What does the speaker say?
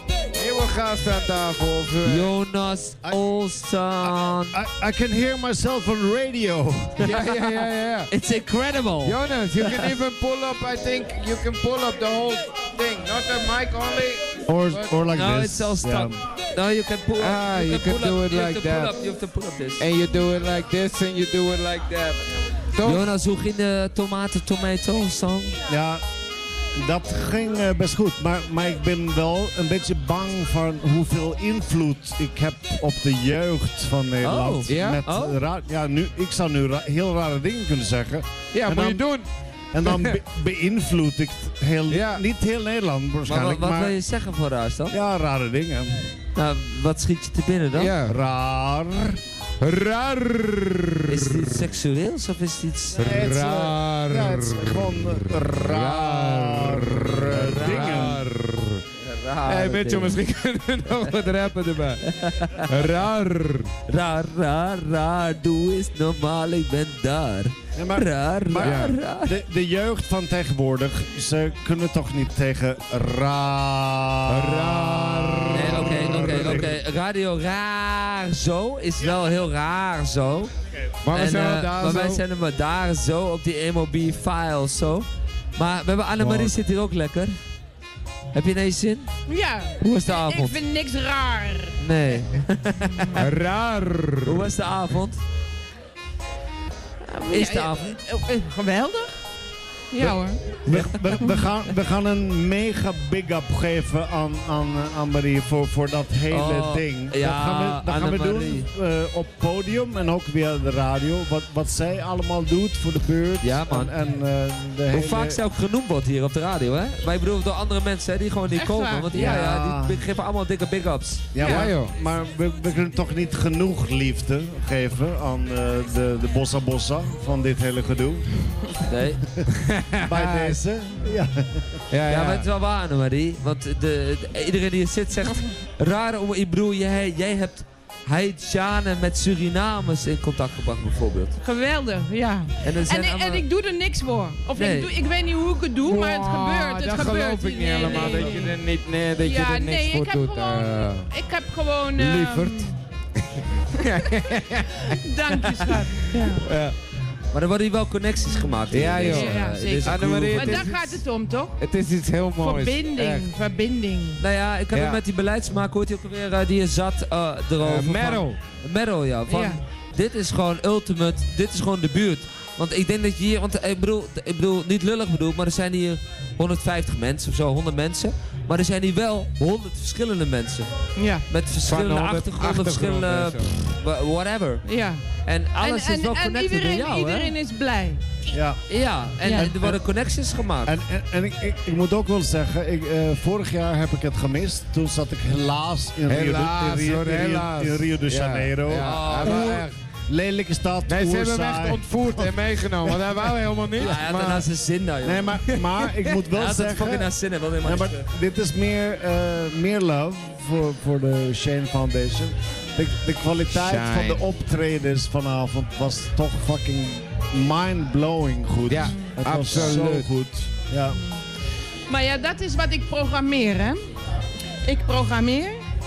nieuwe gast aan tafel. eh, Ver- Jonas Olsson. I, I can hear myself on radio. Ja, ja, ja, ja. ja. It's incredible. Jonas, you can even pull up. I think you can pull up the whole thing. Not the mic only. Or, But- or like No, this. it's all stuck. Yeah. No, Nou, you can pull up. Ah, you can pull do up. it you have like to that. Pull up. You have to pull up this. And you do it like this and you do it like that. Toch? Jonas, hoe ging de tomaten tomato song? Ja, dat ging eh, best goed. Maar, maar ik ben wel een beetje bang van hoeveel invloed ik heb op de jeugd van Nederland. ja? Met Oh. ra- ja, nu, ik zou nu ra- heel rare dingen kunnen zeggen. Ja, En moet je dan- doen. En dan be- beïnvloed ik heel, Ja. niet heel Nederland Maar wat, waarschijnlijk. wat Maar, wil je zeggen voor raars dan? ja, rare dingen. Nou, wat schiet je te binnen dan? Ja. Raar. Raar. Is het iets seksueels of is het iets... Het is, eh, Raar. Ja, het is gewoon eh, raar. Dingen. Raar. Hey, weet je, misschien kunnen we nog wat rappen erbij. Raar. Raar, raar, raar. Doe eens normaal, ik ben daar. Ja, maar- Raar, maar- raar, raar. De, de jeugd van tegenwoordig, ze kunnen toch niet tegen raar. Raar. Nee, oké, Oh, oké, oké. Radio raar zo is wel heel raar zo. Maar we En, zijn eh, al daar maar zo. wij zijn er maar daar zo op die MLB files zo. Maar we hebben Annemarie Wow. zit hier ook lekker. Heb je ineens zin? Ja, Hoe was de ik avond? vind niks raar. Nee. Raar. Hoe was de avond? Is de Ja, avond? eh, eh, Geweldig. Ja hoor. We, we, we gaan, we gaan een mega big up geven aan, aan eh, Anne-Marie voor, voor dat hele Oh, ding. dat ja, gaan we, dat gaan we Anne-Marie. doen eh, op podium en ook via de radio. Wat, wat zij allemaal doet voor de buurt. Ja, man. En, en, eh, de Hoe hele- vaak zij ook genoemd wordt hier op de radio, hè? Maar ik bedoel door andere mensen hè, die gewoon niet Echt komen. waar? Want ja, Ja. ja, die geven allemaal dikke big-ups. Ja, Ja, maar, joh. maar we, we kunnen toch niet genoeg liefde geven aan eh, de, de bossa bossa van dit hele gedoe. Nee. Bij deze. Ja. Ja, Ja, maar ja. het is wel waar, Annemarie. Want de, de- iedereen die hier zit zegt... Raar, om- ik bedoel, jij, jij hebt Haitianen met Surinamers in contact gebracht, bijvoorbeeld. Geweldig, ja. En, er En zijn ik, en allemaal- ik doe er niks voor. Of Nee. ik, doe, ik weet niet hoe ik het doe, maar het gebeurt. Het dat gebeurt. geloof ik niet Nee, helemaal, nee, dat je nee. er, niet, nee, dat Ja, je er niks nee, voor ik heb doet. gewoon- eh. Ik heb gewoon... ehm, Lieverd. Dank je, schat. Ja. Ja. Maar er worden hier wel connecties gemaakt. Ja, in deze, joh. eh, Ja, in zeker. deze crew. Annemarie, Maar Het is daar iets- gaat het om, toch? Het is iets heel moois. echt. Verbinding, verbinding. Nou ja, ik heb Ja. het met die beleidsmaker, hoort hij ook alweer, eh, die je zat eh Eh, erover. van- metal. Meryl, ja. Van, Ja. Dit is gewoon ultimate, dit is gewoon de buurt. Want ik denk dat je hier, want eh, ik bedoel, ik bedoel niet lullig bedoel, maar er zijn hier 150 mensen of zo, 100 mensen. Maar er zijn hier wel 100 verschillende mensen. Ja. Met verschillende honderd achtergronden, verschillende achtergronden en pff, wa- whatever. Ja. En En, alles is en, wel en connected iedereen, door jou, iedereen is blij. ja. hè? Ja, en, Ja. en er worden connecties gemaakt. En, en, en ik, ik, ik moet ook wel zeggen, ik, eh, vorig jaar heb ik het gemist. Toen zat ik helaas in Rio de, in Helaas, Rio, hoor, in Rio- helaas. in Rio de Ja, Janeiro. ja, Oer- hij wou echt- Lelijke stad, Nee, ze hebben hem oerzaai. echt ontvoerd en meegenomen. Want hij wou helemaal niet. Ah, hij had maar- het naar zijn zin daar, joh. Nee, maar, maar ik moet wel hij had het zeggen... fucking naar zin, hij wilde Nee, helemaal maar niet. dit is meer, eh, meer love voor, voor de Shane Foundation. De, de kwaliteit Shine. van de optredens vanavond was toch fucking mind-blowing goed. Ja, Het was zo absoluut. goed. Ja. Maar ja, dat is wat ik programmeer, hè. Ik programmeer